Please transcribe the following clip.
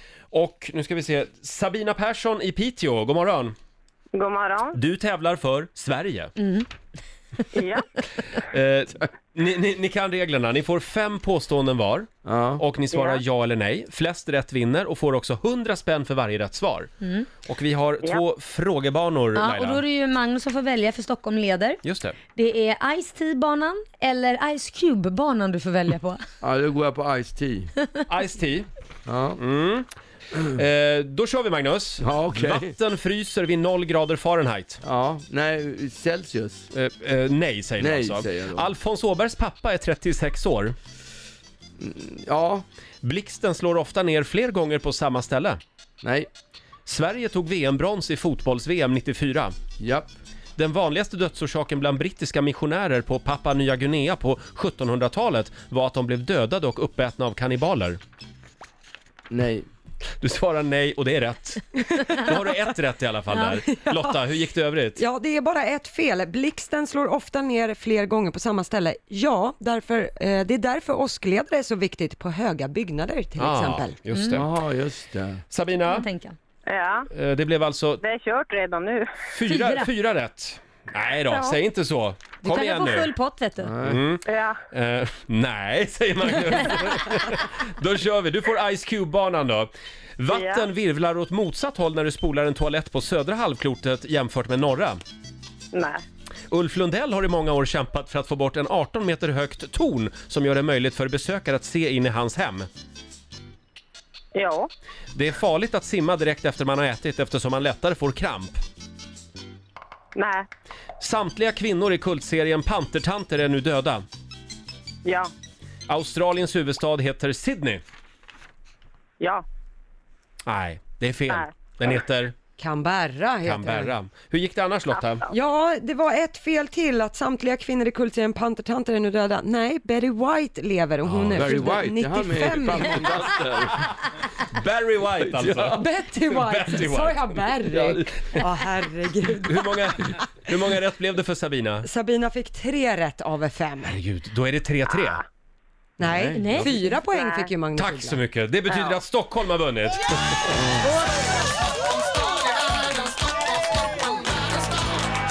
Och nu ska vi se, Sabina Persson i Piteå, god morgon. God morgon. Du tävlar för Sverige. Mm. Ja. Eh, ni, ni, ni kan reglerna, ni får fem påståenden var Ja. och ni svarar Ja. ja eller nej. Flest rätt vinner och får också 100 spänn för varje rätt svar. Och vi har Ja. två frågebanor Mm. Ja, och Laila. då är det ju Magnus som får välja för Stockholm leder. Just det. Det är Ice-T-banan eller Ice Cube-banan du får välja på. ja, då går jag på Ice-T. Ice-T. Ja. mm, Eh, då kör vi Magnus. Ja, okej. Vatten fryser vid 0 grader Fahrenheit. ja, nej, Celsius. Eh, eh, nej säger Nej, du alltså. säger jag då. Alfons Åbergs pappa är 36 år. Ja, Blixten slår ofta ner fler gånger på samma ställe. nej, Sverige tog VM-brons i fotbolls-VM 94. japp. Den vanligaste dödsorsaken bland brittiska missionärer på Papua Nya Guinea på 1700-talet var att de blev dödade och uppätna av kannibaler. Nej. Du svarar nej och det är rätt. Då har du ett rätt i alla fall där. Lotta, hur gick det i övrigt? Ja, det är bara ett fel. Blixten slår ofta ner fler gånger på samma ställe. Ja, därför, eh, det är därför åskledare är så viktigt på höga byggnader till exempel. Ah, just det. Jaha, just det. Sabina, Jag tänker. ja, eh, det blev alltså det är kört redan nu. fyra, fyra. Fyra. rätt. Nej då, Ja. säg inte så. Du Kom kan igen ju få nu. full pott vet du. Ja. Eh, nej, säger Magnus. då kör vi. Du får Ice Cube-banan då. Vatten Ja. virvlar åt motsatt håll när du spolar en toalett på södra halvklotet jämfört med norra. Nej. Ulf Lundell har i många år kämpat för att få bort en 18 meter högt torn som gör det möjligt för besökare att se in i hans hem. Ja. Det är farligt att simma direkt efter man har ätit eftersom man lättare får kramp. Nej. Samtliga kvinnor i kultserien Pantertanter är nu döda. Ja. Australiens huvudstad heter Sydney. Ja. Nej, det är fel. Nej. Den heter Canberra heter det. Canberra. Hur gick det annars Lotta? Ja, det var ett fel till att samtliga kvinnor i kultserien Pantertanter är nu döda. Nej, Betty White lever och hon är Barry fyllde White, det är han med 95. Pampon Duster. Barry White alltså. Betty Betty White, White. sa jag Barry? Ja, herregud. Hur många, hur många rätt blev det för Sabina? Sabina fick tre rätt av fem. Herregud, då är det 3-3. Nej, Nej. fyra poäng Nej. fick ju Magnus Ah, Tack Uggla. så mycket. Det betyder att Stockholm har vunnit.